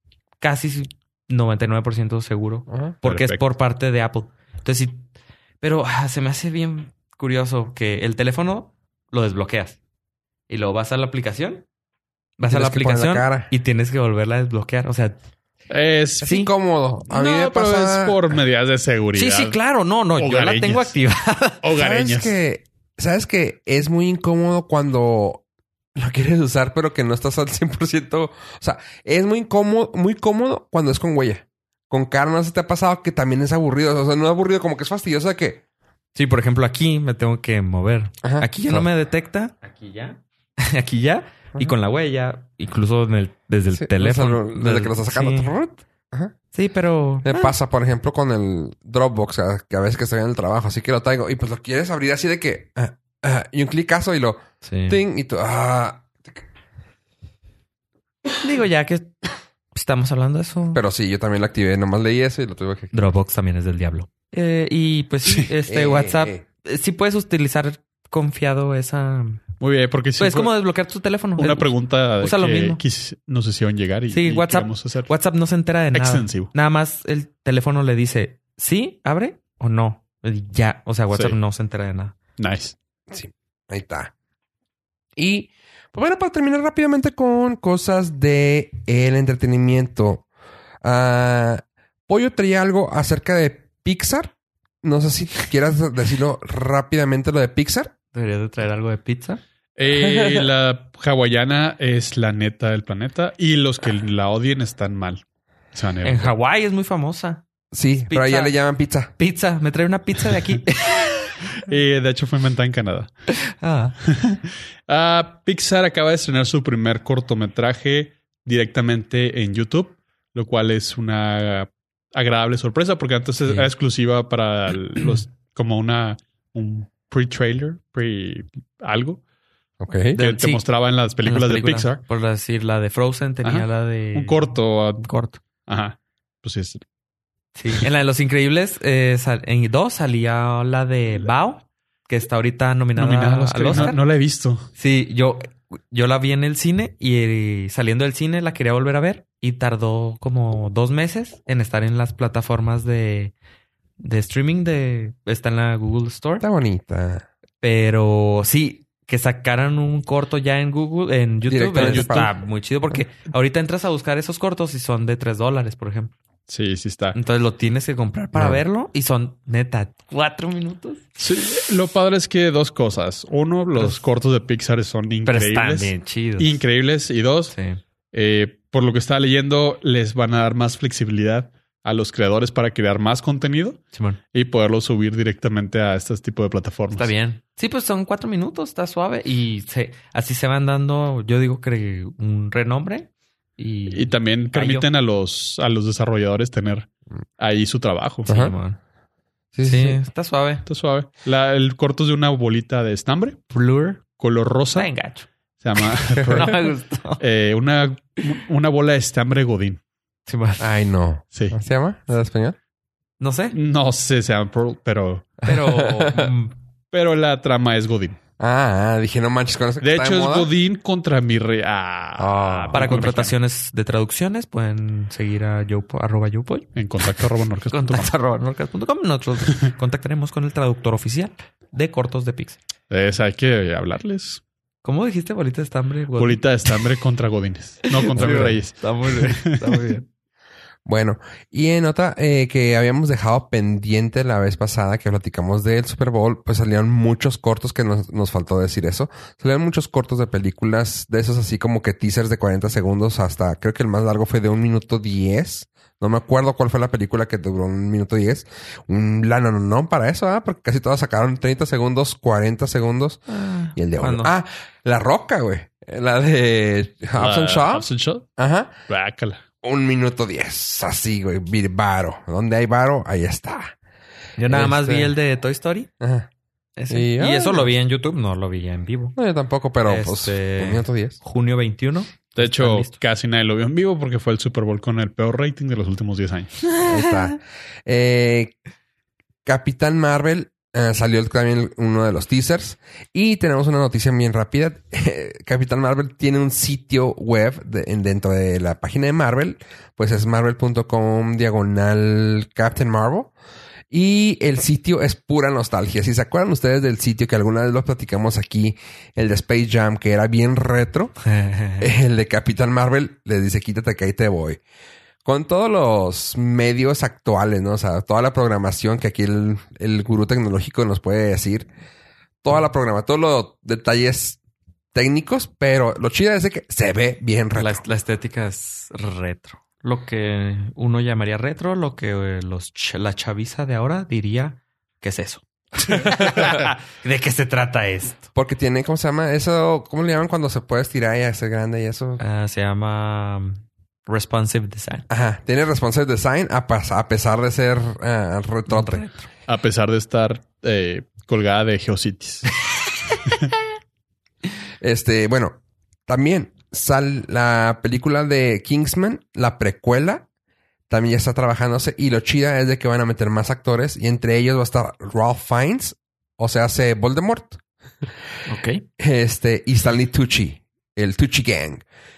casi 99% seguro Ajá. porque Perfecto. es por parte de Apple. Entonces, sí, pero ah, se me hace bien curioso que el teléfono lo desbloqueas y luego vas a la aplicación, vas a la Tienes que poner la aplicación cara. y tienes que volverla a desbloquear. O sea, Es. Es incómodo. A mí no, me pero pasa... es por medidas de seguridad. sí, sí, claro, no, no, yo la Hogareñas. tengo activa. ¿Sabes Hogareñas. que, ¿Sabes que es muy incómodo cuando lo quieres usar, pero que no estás al 100%? O sea, es muy incómodo, muy cómodo cuando es con huella. Con cara, no sé si te ha pasado que también es aburrido. O sea, no es aburrido, como que es fastidioso de que... Sí, por ejemplo, aquí me tengo que mover. Ajá. Aquí ya no me detecta. Aquí ya. aquí ya. Y Ajá. con la huella, incluso en el- desde el Sí, teléfono. o sea, desde que lo estás sacando. Sí, Trrrt. Sí, pero. Me pasa, por ejemplo, con el Dropbox, a- que a veces que estoy en el trabajo, así que lo traigo. Y pues lo quieres abrir así de que... ah, ah, y un clicazo y lo... Sí. ting, y tú... Ah. Digo, ya que estamos hablando de eso. Pero sí, yo también lo activé. Nomás leí eso y lo tuve que... Dropbox también es del diablo. Eh, y pues sí, este Eh, WhatsApp. eh. eh, Sí puedes utilizar confiado esa. Muy bien, porque sí. pues es fue como desbloquear tu teléfono. una Eh, pregunta de usa lo que mismo. quis- nos hicieron llegar y, Sí, y WhatsApp- queremos hacer WhatsApp no se entera de nada. extensivo. Nada más el teléfono le dice, sí, abre o no. Y Ya, o sea, WhatsApp Sí. no se entera de nada. Nice. Ahí está. Y pues bueno, para terminar rápidamente con cosas de el entretenimiento. Ah, Pollo traía algo acerca de Pixar. No sé si quieras decirlo rápidamente lo de Pixar. Deberías de traer algo de pizza. Eh, la hawaiana es la neta del planeta y los que la odien están mal. Se van a ir. En Hawái es muy famosa. Sí, pero allá pizza. le llaman pizza. Pizza, me trae una pizza de aquí. Eh, de hecho, fue inventada en Canadá. Ah, Ah, Pixar acaba de estrenar su primer cortometraje directamente en YouTube, lo cual es una agradable sorpresa porque antes Sí. era exclusiva para los como una un pre-trailer, pre algo Ok. De- que te sí. mostraba en las películas, en las películas, de Pixar, Por decir, la de Frozen tenía Ajá. la de... un corto, ah, Un corto. ajá. Pues es Sí. En la de Los Increíbles, eh, sal- en dos salía la de Bao, que está ahorita nominada, nominada a los al que- Oscar. no, no la he visto. Sí, yo, yo la vi en el cine y eh, saliendo del cine la quería volver a ver y tardó como dos meses en estar en las plataformas de, de streaming de está en la Google Store. Está bonita. Pero sí, que sacaran un corto ya en Google, en YouTube, eh, Directamente está para- muy chido porque ahorita entras a buscar esos cortos y son de tres dólares, por ejemplo. Sí, sí está. Entonces lo tienes que comprar para No. verlo y son neta cuatro minutos. Sí, lo padre es que dos cosas. Uno, los Pero- cortos de Pixar son Pero están increíbles. bien chidos. Increíbles. Y dos, Sí. Eh, por lo que estaba leyendo, les van a dar más flexibilidad a los creadores para crear más contenido Simón. y poderlo subir directamente a este tipo de plataformas. Está bien. Sí, pues son cuatro minutos, está suave. Y se, así se van dando, yo digo que un renombre. Y, Y también Cayó. permiten a los, a los desarrolladores tener ahí su trabajo. Mm. Ajá. Simón. Sí, Sí, sí. sí. está suave. Está suave. La- el corto es de una bolita de estambre, Blur. color rosa. Está en gacho. Se llama No me gustó. eh, una, una bola de estambre Godín. Simón. Ay, no. Sí. ¿Cómo se llama? ¿En español? Ah, No sé, No sé, se llama Pearl, pero, pero mm, pero la trama es Godín. Ah, ah, dije, no manches con eso. que De está hecho, es moda. Godín contra mi rey. Ah, Ah. para mexicano. contrataciones de traducciones pueden seguir a yo, arroba yopoy. En contacto arroba norcas punto com. Contacto arroba norcas.com. Nosotros contactaremos con el traductor oficial de cortos de Pixar. Es, hay que hablarles. ¿Cómo dijiste, bolita de estambre? güey? Bolita de estambre contra Godines. No contra Muy mis bien. reyes. Está muy bien. Está muy bien. Bueno, y en otra eh, que habíamos dejado pendiente la vez pasada que platicamos del Super Bowl, pues salieron muchos cortos que nos, nos faltó decir eso. Salieron muchos cortos de películas, de esos así como que teasers de 40 segundos hasta, creo que el más largo fue de un minuto 10. No me acuerdo cuál fue la película que duró un minuto 10. Un la no, no, no para eso, ¿ah? porque casi todas sacaron 30 segundos, 40 segundos y el de Ah, oro. no. Ah, La Roca, güey. La de Hobbs and Ah, Shaw. Hobbs and Shaw. Ajá Bácala. un minuto diez. Así, güey. vir- Varo. Donde hay varo, ahí está. Yo nada más Este- vi el de Toy Story. Ajá. Ese. Y- Y, ah. eso lo vi en YouTube, no lo vi en vivo. No, yo tampoco, pero pues Este- un minuto diez. Junio 21 De hecho, listos. casi nadie lo vio en vivo porque fue el Super Bowl con el peor rating de los últimos 10 años. Ahí está. Eh, Capitán Marvel eh, salió también uno de los teasers. Y tenemos una noticia bien rápida. Capitán Marvel tiene un sitio web de- en- dentro de la página de Marvel. Pues es marvel.com diagonal Captain Marvel. Y el sitio es pura nostalgia. Si se acuerdan ustedes del sitio que alguna vez lo platicamos aquí, el de Space Jam, que era bien retro. Eh, El de Capitán Marvel le dice, quítate que ahí te voy. Con todos los medios actuales, ¿no? O sea, toda la programación que aquí el, el gurú tecnológico nos puede decir. Toda la programación, todos los detalles técnicos, pero lo chido es de que se ve bien retro. La, est- la estética es retro. Lo que uno llamaría retro, lo que eh, los ch- la chaviza de ahora diría que es eso. ¿De qué se trata esto? Porque tiene, ¿cómo se llama? Eso, ¿cómo le llaman cuando se puede estirar y hacer grande y eso? Ah, se llama um, responsive design. Ajá, tiene responsive design a, pas- a pesar de ser ah, retrote. Retro. A pesar de estar eh, colgada de Geocities. Este, bueno, también sal la película de Kingsman, la precuela, también ya está trabajándose. Y lo chida es de que van a meter más actores. Y entre ellos va a estar Ralph Fiennes, o sea, hace Voldemort. Ok. Este, y Stanley Tucci, el Tucci Gang.